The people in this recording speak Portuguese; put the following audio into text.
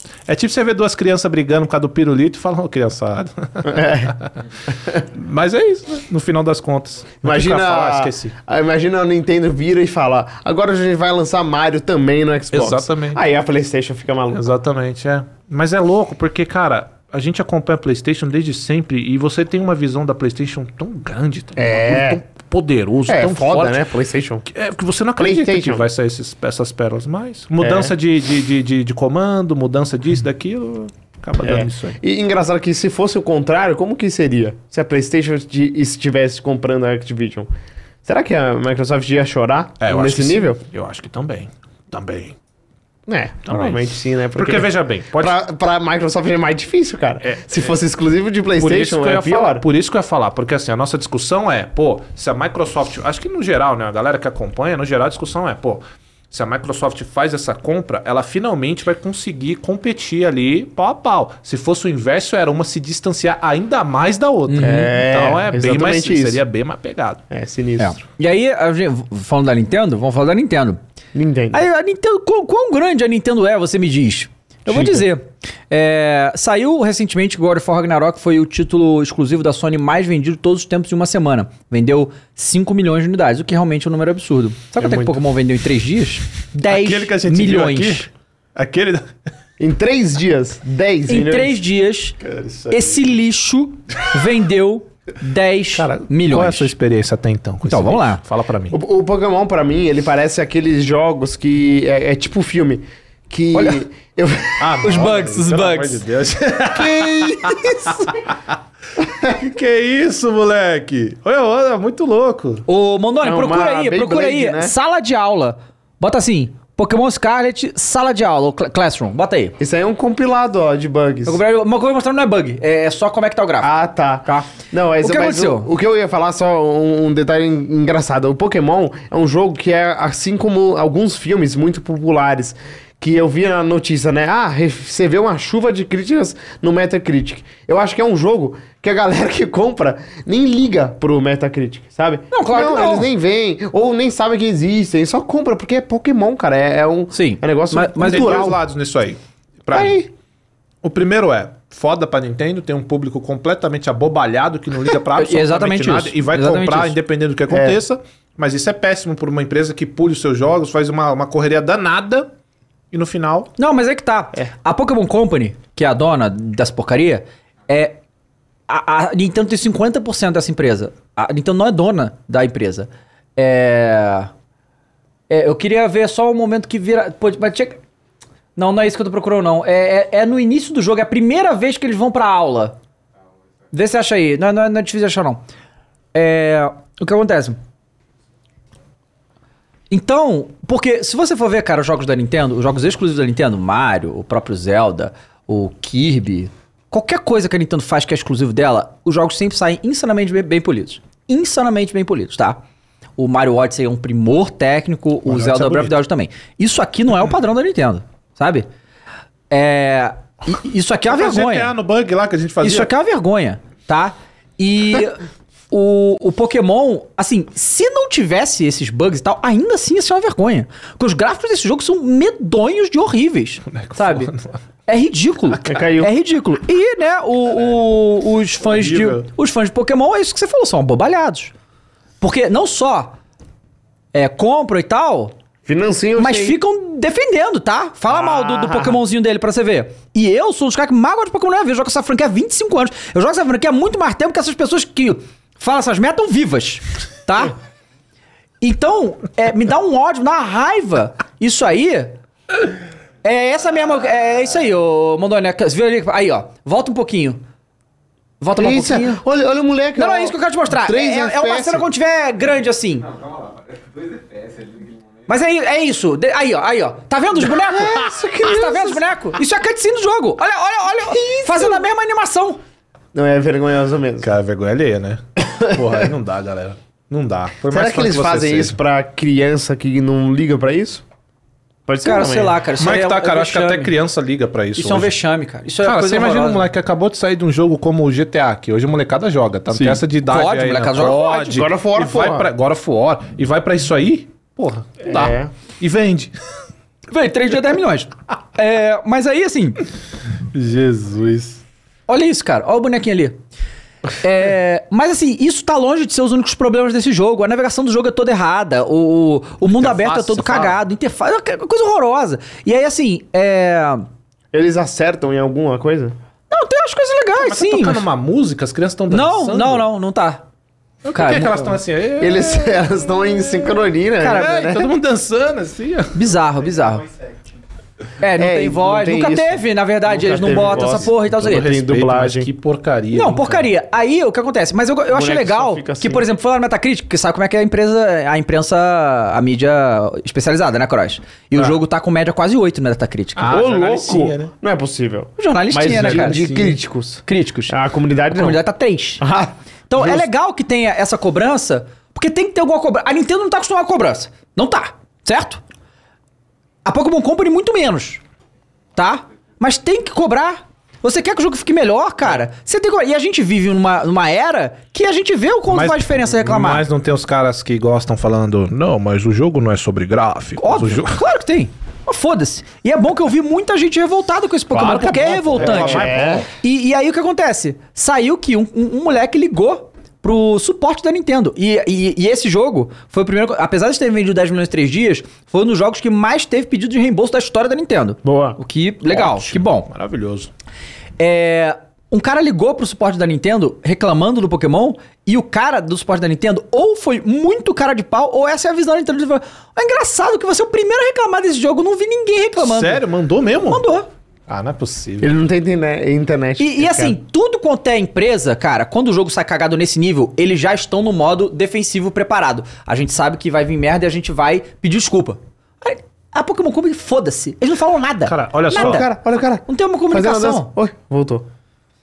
É tipo você ver duas crianças brigando por causa do pirulito e falar, ô criançada. É. Mas é isso, né? No final das contas. Não tem o que Imagina, falar, esqueci. ah, imagina a Nintendo vira e fala: agora a gente vai lançar Mario também no Xbox. Exatamente. Aí a PlayStation fica maluca. Exatamente, é. Mas é louco, porque, cara, a gente acompanha a PlayStation desde sempre e você tem uma visão da PlayStation tão grande, tão, É. tão poderoso, É tão foda, forte. né? PlayStation. que- É, porque você não acredita que PlayStation. É. vai sair esses- essas pérolas mais. Mudança de, de, de, de- de comando, mudança disso, daquilo, acaba dando Uhum. É. isso aí. E engraçado que se fosse o contrário, como que seria? Se a PlayStation esti- estivesse comprando a Activision? Será que a Microsoft ia chorar nesse nível? É, Eu acho que também. Também. É, normalmente sim, né? Porque, veja bem, pode Pra, pra Microsoft é mais difícil, cara. É, se fosse exclusivo de Por isso, PlayStation, que eu é ia pior. falar, por isso que eu ia falar, porque assim, a nossa discussão é, pô, se a Microsoft, acho que no geral, né, a galera que acompanha, no geral a discussão é, pô, se a Microsoft faz essa compra, ela finalmente vai conseguir competir ali pau a pau. Se fosse o inverso, era uma se distanciar ainda mais da outra. É, então é bem mais, exatamente isso. seria bem mais pegado. É, sinistro. E aí, a gente- falando da Nintendo, vamos falar da Nintendo. Nintendo. Aí, a Nintendo, quão, quão grande a Nintendo é, você me diz? Eu vou Diga. dizer. É, saiu recentemente God of War Ragnarok, foi o título exclusivo da Sony mais vendido de todos os tempos em uma semana. Vendeu 5 milhões de unidades, o que realmente é um número absurdo. Sabe quanto é que muito. Pokémon vendeu em 3 dias? 10 milhões. aquele... da- Em três dias, 10 Em milhões. 3 dias, Cara, isso aí- esse lixo vendeu 10 Cara, milhões. qual é a sua experiência até então? com Então, esse vamos vídeo? lá. Fala pra mim. O, o Pokémon, pra mim, ele parece aqueles jogos que. É, é tipo filme. Que. Eu... Ah. Os bugs, os bugs. Deus. que isso? Que isso, moleque? Olha, olha, muito louco. Ô, Mondoni, É uma procura aí, Beyblade, procura aí. né? Sala de aula. Bota assim, Pokémon Scarlet, sala de aula, ou cl- classroom. Bota aí. Isso aí é um compilado, ó, de bugs. Eu comprei- Uma coisa que eu vou mostrar não é bug, é só como é que tá o gráfico. Ah, tá. Tá. Não, mas, O que mas aconteceu? O, o que eu ia falar, só um, um detalhe en- engraçado. O Pokémon é um jogo que é, assim como alguns filmes muito populares, que eu vi na notícia, né? Ah, recebeu uma chuva de críticas no Metacritic. Eu acho que é um jogo que a galera que compra nem liga pro Metacritic, sabe? Não, claro que não. Eles nem veem, ou nem sabem que existem, só compra, porque é Pokémon, cara. É, é um, Sim. é um negócio Mas- mas Tem dois cultural. lados nisso aí. Pra mim. Aí, O primeiro é, foda pra Nintendo, tem um público completamente abobalhado que não liga pra absolutamente É, Exatamente nada isso. e vai Exatamente comprar isso. independente do que aconteça. Mas isso é péssimo por uma empresa que pule os seus jogos, faz uma, uma correria danada e no final... Ah. Não, mas é que tá. A Pokémon Company, que é a dona dessa porcaria, é. A, a Nintendo tem 50% dessa empresa. A Nintendo não é dona da empresa. É. é, eu queria ver só o momento que vira. Pô, mas tinha... que- Não, não é isso que eu tô procurando, não. É, é- é no início do jogo, é a primeira vez que eles vão pra aula. Vê se acha aí. Não, não, não é difícil achar, não. É. O que acontece? Então, porque se você for ver, cara, os jogos da Nintendo, os jogos exclusivos da Nintendo, Mario, o próprio Zelda, o Kirby, Qualquer coisa que a Nintendo faz que é exclusivo dela, os jogos sempre saem insanamente bem, bem polidos. Insanamente bem polidos, tá? O Mario Odyssey é um primor técnico, o, Mario Odyssey Zelda é Breath of the bonito. Wild também. Isso aqui não é o padrão da Nintendo, sabe? É. i- Isso aqui é uma Fazia vergonha. GTA no bug lá que a gente fazia. Isso aqui é uma vergonha, tá? E o, o Pokémon, assim, se não tivesse esses bugs e tal, ainda assim ia ser uma vergonha. Porque os gráficos desse jogo são medonhos de horríveis, sabe? É Ah, ridículo. caiu. É ridículo. E, né, o- o- os, fãs de, Horrível. os fãs de Pokémon, é isso que você falou, são abobalhados. Porque não só é, compram e tal, Financinho, mas ok. ficam defendendo, tá? Fala mal do, do Ah. Pokémonzinho dele pra você ver. E eu sou um dos caras que mais gosta de Pokémon na minha vida. Eu jogo essa franquia há 25 anos. Eu jogo essa franquia há muito mais tempo que essas pessoas que falam essas metas estão vivas, tá? Então, é, me dá um ódio, me dá uma raiva. Isso aí. É essa mesma. É isso aí, ô Mondoni. Você viu ali? Aí, ó. Volta um pouquinho. Volta mais um Isso, é pouquinho. olha, olha o moleque. Não, ó. não é isso que eu quero te mostrar. É, Então, Três é, é uma FPS. cena quando tiver grande assim. Mas é, é isso. De- Aí, ó, aí, ó. Tá vendo os bonecos? Nossa, que Tá vendo isso? os bonecos? Isso é cutscene do jogo. Olha, olha, olha. Fazendo a mesma animação. Não, é vergonhoso mesmo. Cara, vergonha alheia, né? Porra, aí não dá, galera. Não dá. Por mais Será que fã eles você fazem seja. isso pra criança que não liga pra isso? Pode ser Cara, também. sei lá, cara. Isso Como é aí que é tá, um- cara? é um Acho que até vexame. criança liga pra isso. Isso é um hoje. vexame, cara. Isso é Cara, coisa você imagina um horrorosa. moleque que acabou de sair de um jogo como o GTA, que hoje a molecada joga, tá? Não tem essa de idade COD, aí, molecada não. joga COD, COD. God of War, e vai porra. pra, God of War, e vai pra isso aí, porra, não dá. É. E vende. Véi, 3 dias 10 milhões. É, mas aí, assim. Jesus. Olha isso, cara. Olha o bonequinho ali. É, mas assim, isso tá longe de ser os únicos problemas desse jogo. A navegação do jogo é toda errada. O, o- o mundo Interface, aberto é todo você fala? cagado. Interface é uma coisa horrorosa. E aí, assim, é. Eles acertam em alguma coisa? Não, tem umas coisas legais, Mas sim. tá tocando mas- uma música, as crianças estão Não, dançando. não, não, não tá. Por que, Cara, que elas estão assim? É, Eles elas estão em sincronia, Cara, né? é, e todo mundo dançando assim, ó. bizarro, bizarro. É, não É, tem não voz. tem Nunca isso. teve, na verdade. Nunca eles não teve botam voz. essa porra e tal. Todo isso aí. Tem dublagem. mas que porcaria. Não, hein, porcaria. Aí o que acontece? Mas eu, eu acho boneco só legal fica assim. que, por exemplo, foi lá no Metacritic, que sabe como é que a empresa, a imprensa, a mídia especializada, né, Cross? Ah. E o jogo tá com média quase 8 no Metacritic. Ah, Ô, jornalistinha, louco! né? Não é possível. O jornalistinha, né, Mas cara? de, de Sim. críticos. Críticos. A a comunidade não. comunidade tá 3. Ah, Então é legal que tenha essa cobrança, porque tem que ter alguma cobrança. A Nintendo não tá acostumada com cobrança. Não tá, certo? A Pokémon Company muito menos, tá? Mas tem que cobrar. Você quer que o jogo fique melhor, cara? Você tem que... cobrar. E a gente vive numa, numa era que a gente vê o quanto faz diferença reclamar. Mas não tem os caras que gostam falando, não, mas o jogo não é sobre gráfico. Óbvio, claro que tem. Mas foda-se. E é bom que eu vi muita gente revoltada com esse Pokémon, Claro que é porque é, bom, revoltante. reclamar é bom. E, e aí o que acontece? Saiu que um, um- um moleque ligou pro suporte da Nintendo. E, e- e esse jogo foi o primeiro... Apesar de ter vendido 10 milhões em 3 dias, foi um dos jogos que mais teve pedido de reembolso da história da Nintendo. Boa. O que... Legal. Que bom. Maravilhoso. É, um cara ligou pro suporte da Nintendo reclamando do Pokémon e o cara do suporte da Nintendo ou foi muito cara de pau ou essa é a visão da Nintendo. Ele falou, É engraçado que você é o primeiro a reclamar desse jogo, eu não vi ninguém reclamando. Sério? Mandou mesmo? Mandou. Ah, não é possível. Ele não tem interne- internet. E, e cara. assim, tudo quanto é empresa, cara, quando o jogo sai cagado nesse nível, eles já estão no modo defensivo preparado. A gente sabe que vai vir merda e a gente vai pedir desculpa. Aí, A Pokémon Company, foda-se. Eles não falam nada. Cara, olha só. nada. Olha o cara, olha o cara. Não tem uma Fazendo uma comunicação. dança. Oi, voltou.